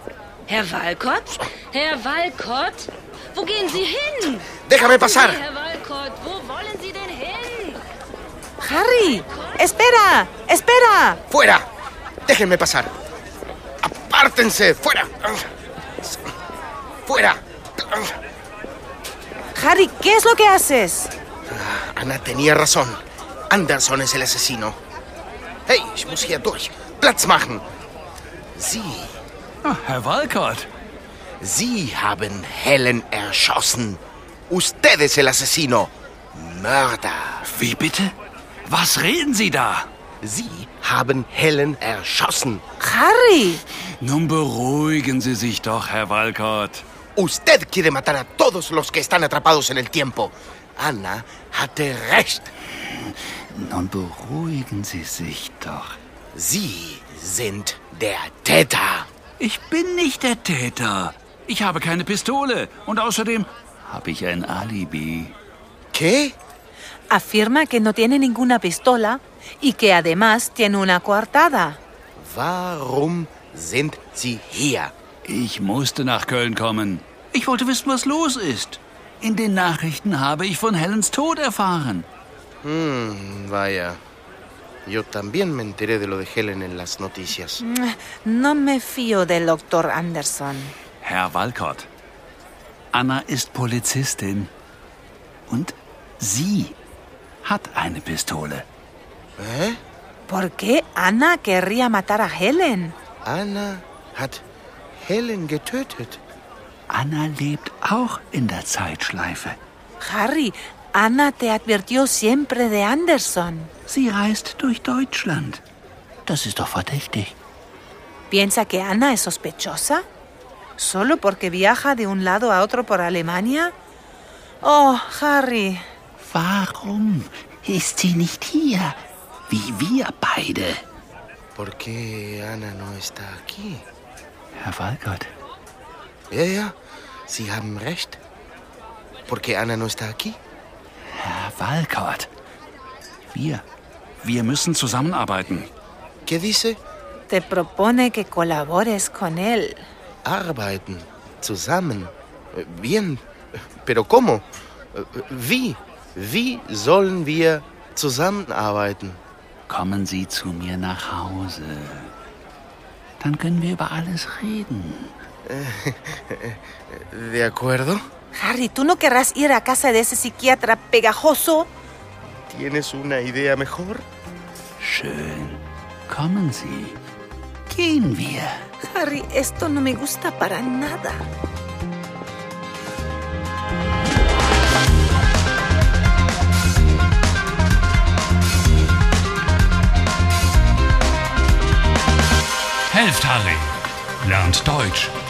Herr Walcott? Herr Walcott? Wo gehen Sie hin? ¡Déjame pasar! Herr Walcott, wo wollen Sie denn hin? Harry, espera, espera. ¡Fuera! ¡Déjenme pasar! ¡Apártense! ¡Fuera! ¡Fuera! Harry, ¿qué es lo que haces? Ana tenía razón. Anderson es el asesino. Hey, ich muss Ah, hier durch. Platz machen. Sie. Herr Walcott, Sie haben Helen erschossen. Usted es el asesino. Mörder. Wie bitte? Was reden Sie da? Sie haben Helen erschossen. Harry, Nun beruhigen Sie sich doch, Herr Walcott. Usted quiere matar a todos los que están atrapados en el tiempo. Anna hatte recht. Nun beruhigen Sie sich doch. Sie sind der Täter. Ich bin nicht der Täter. Ich habe keine Pistole. Und außerdem habe ich ein Alibi. ¿Qué? afirma que no tiene ninguna pistola y que además tiene una coartada. Warum sind Sie hier? Ich musste nach Köln kommen. Ich wollte wissen, was los ist. In den Nachrichten habe ich von Helens Tod erfahren. Vaya. Yo también me enteré de lo de Helen en las noticias. No me fío del doctor Anderson. Herr Walcott, Anna ist Polizistin. Und sie hat eine Pistole. ¿Eh? ¿Por qué Anna querría matar a Helen? Anna hat Helen getötet. Anna lebt auch in der Zeitschleife. Harry, Anna te advirtió siempre de Anderson. Sie reist durch Deutschland. Das ist doch verdächtig. ¿Piensa que Anna es sospechosa? ¿Solo porque viaja de un lado a otro por Alemania? Oh, Harry, Warum ist sie nicht hier? Wie wir beide. ¿Por qué Anna no está aquí? Herr Walcott, Ja, ja, Sie haben recht. ¿Por qué Anna no está aquí? Herr Ah, Walcott. Wir. Wir müssen zusammenarbeiten. ¿Qué dice? te propone que colabores con él. Arbeiten. Zusammen. Äh, Bien. Pero ¿cómo? Äh, Wie? Wie sollen wir zusammenarbeiten? Kommen Sie zu mir nach Hause. Dann können wir über alles reden. ¿De acuerdo? Harry, ¿tú no querrás ir a casa de ese psiquiatra pegajoso? ¿Tienes una idea mejor? Schön. Kommen Sie. Gehen wir. Harry, esto no me gusta para nada. Helft Harry. Lernt Deutsch.